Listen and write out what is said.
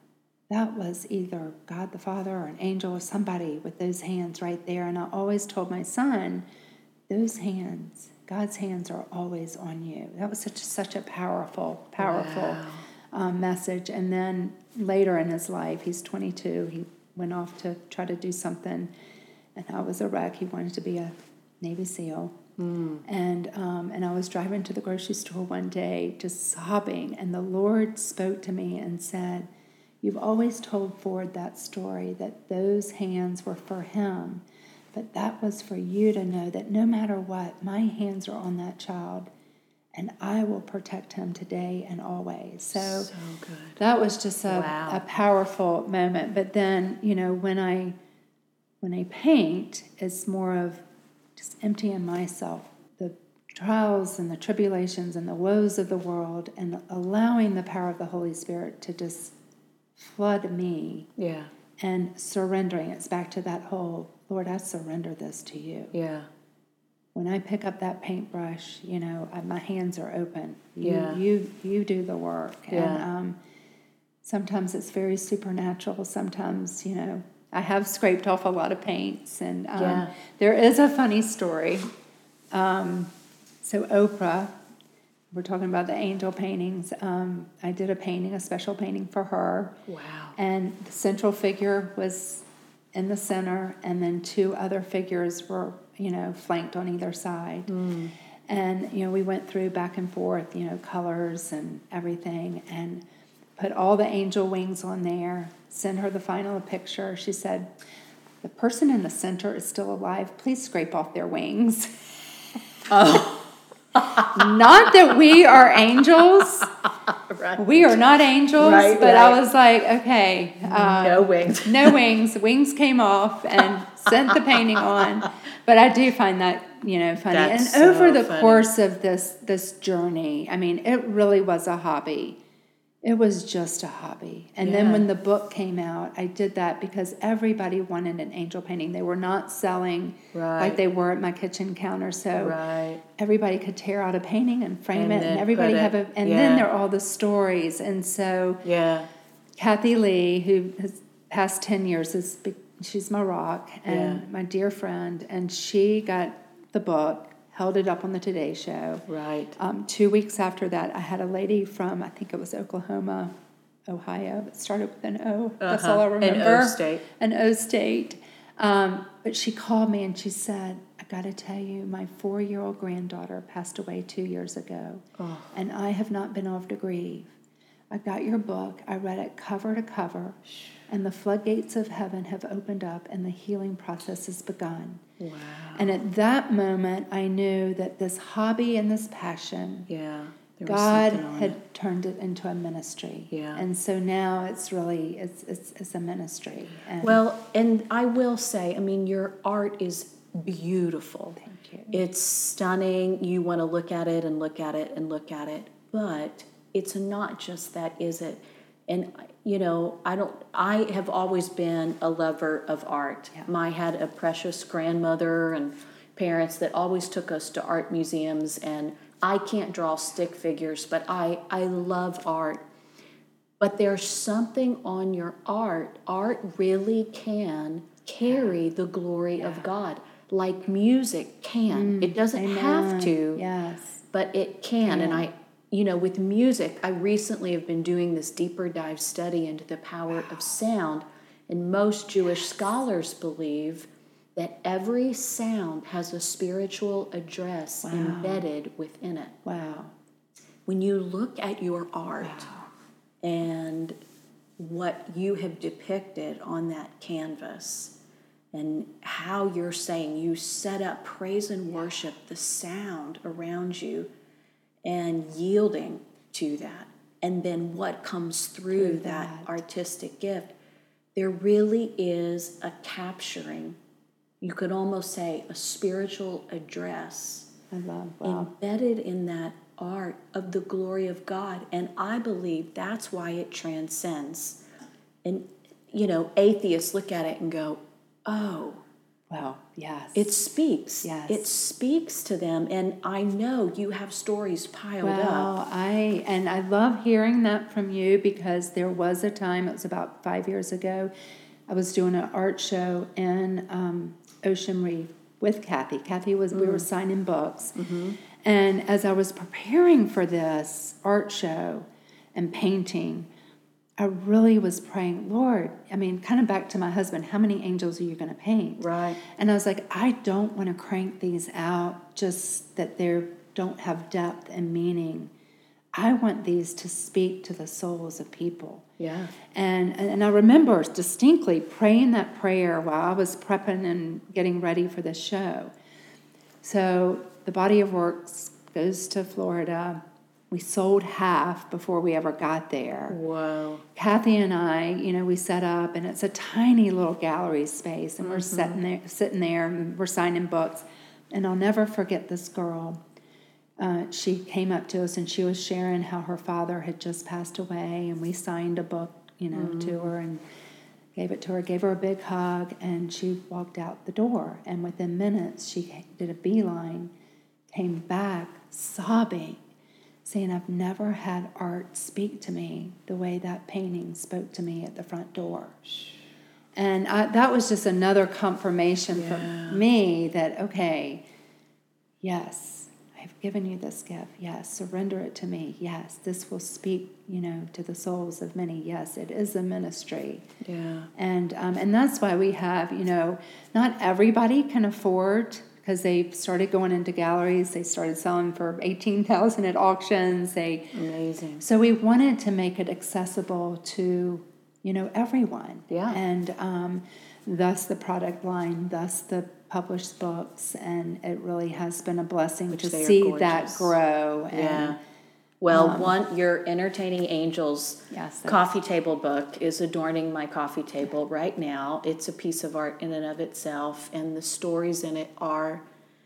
that was either God the Father or an angel or somebody with those hands right there. And I always told my son, those hands, God's hands are always on you. That was such such a powerful, powerful wow. um, message. And then later in his life, he's 22. He went off to try to do something, and I was a wreck. He wanted to be a Navy SEAL. Mm. And um, and I was driving to the grocery store one day, just sobbing, and the Lord spoke to me and said, "You've always told Ford that story that those hands were for him, but that was for you to know that no matter what, my hands are on that child." and I will protect him today and always. So, so that was just a, wow. a powerful moment. But then, you know, when I when I paint, it's more of just emptying myself, the trials and the tribulations and the woes of the world, and allowing the power of the Holy Spirit to just flood me. Yeah. And surrendering. It's back to that whole Lord, I surrender this to you. Yeah. When I pick up that paintbrush, you know, I, my hands are open. You, yeah. You you do the work. Yeah. And um, sometimes it's very supernatural. Sometimes, you know, I have scraped off a lot of paints, and um, yeah. there is a funny story. Um, so Oprah, we're talking about the angel paintings. Um, I did a painting, a special painting for her. Wow! And the central figure was in the center, and then two other figures were, you know, flanked on either side. Mm. And you know, we went through back and forth, you know, colors and everything, and put all the angel wings on there send her the final picture. She said, The person in the center is still alive. Please scrape off their wings. Oh. not that we are angels. Right. We are not angels, right, but right. I was like, okay. Um, no wings. no wings. Wings came off and sent the painting on. But I do find that, you know, funny. That's and over so the funny. course of this this journey, I mean, it really was a hobby. It was just a hobby. And yeah. then when the book came out, I did that because everybody wanted an angel painting. They were not selling right. like they were at my kitchen counter. So right. everybody could tear out a painting and frame and it and everybody have a and yeah. then there are all the stories. And so Yeah. Kathie Lee, who has past 10 years is she's my rock and Yeah. my dear friend and she got the book held it up on the Today Show. Right. Um, two weeks after that, I had a lady from, I think it was Oklahoma, Ohio, it started with an O. That's all I Uh-huh. remember. An O state. An O state. Um, but she called me and she said, I got to tell you, my four year old granddaughter passed away two years ago, Oh. and I have not been able to grieve. I got your book, I read it cover to cover, and the floodgates of heaven have opened up and the healing process has begun. Wow. And at that moment, I knew that this hobby and this passion, yeah, God had it. turned it into a ministry. Yeah. And so now it's really it's it's, it's a ministry. And Well, and I will say, I mean, your art is beautiful. Thank you. It's stunning. You want to look at it and look at it and look at it. But it's not just that, is it? And you know, I don't I have always been a lover of art. Yeah. I had a precious grandmother and parents that always took us to art museums and I can't draw stick figures, but I I love art. But there's something on your art. Art really can carry the glory yeah. of God like music can. Mm, it doesn't have to. Yes. But it can. And I you know, with music, I recently have been doing this deeper dive study into the power wow. of sound. And most Jewish scholars believe that every sound has a spiritual address wow. embedded within it. Wow. When you look at your art wow. and what you have depicted on that canvas and how you're saying you set up praise and worship, the sound around you and yielding to that. And then what comes through, that. that artistic gift, there really is a capturing, you could almost say a spiritual address I love, wow. embedded in that art of the glory of God. And I believe that's why it transcends. And, you know, atheists look at it and go, oh, Wow, yes. It speaks. Yes. It speaks to them. And I know you have stories piled well, up. I and I love hearing that from you because there was a time, it was about five years ago, I was doing an art show in um, Ocean Reef with Kathie. Kathie was, mm. we were mm. signing books. Mm-hmm. And as I was preparing for this art show and painting, I really was praying, Lord, I mean, kind of back to my husband, how many angels are you going to paint? Right. And I was like, I don't want to crank these out just that they don't have depth and meaning. I want these to speak to the souls of people. Yeah. And and I remember distinctly praying that prayer while I was prepping and getting ready for the show. So the body of works goes to Florida we sold half before we ever got there. Wow. Kathie and I, you know, we set up and it's a tiny little gallery space and mm-hmm. we're sitting there sitting there and we're signing books. And I'll never forget this girl. Uh, she came up to us and she was sharing how her father had just passed away and we signed a book, you know, mm-hmm. to her and gave it to her, gave her a big hug, and she walked out the door. And within minutes, she did a beeline, came back sobbing saying, I've never had art speak to me the way that painting spoke to me at the front door. And I, that was just another confirmation yeah. for me that, okay, yes, I've given you this gift. Yes, surrender it to me. Yes, this will speak, you know, to the souls of many. Yes, it is a ministry. Yeah. And um, and that's why we have, you know, not everybody can afford because they started going into galleries. They started selling for eighteen thousand at auctions. They amazing. So we wanted to make it accessible to you know everyone. Yeah. And um, thus the product line, thus the published books, and it really has been a blessing Which to see that grow. And, yeah. Well, um, one your entertaining angels yes, coffee table book is adorning my coffee table right now. It's a piece of art in and of itself, and the stories in it are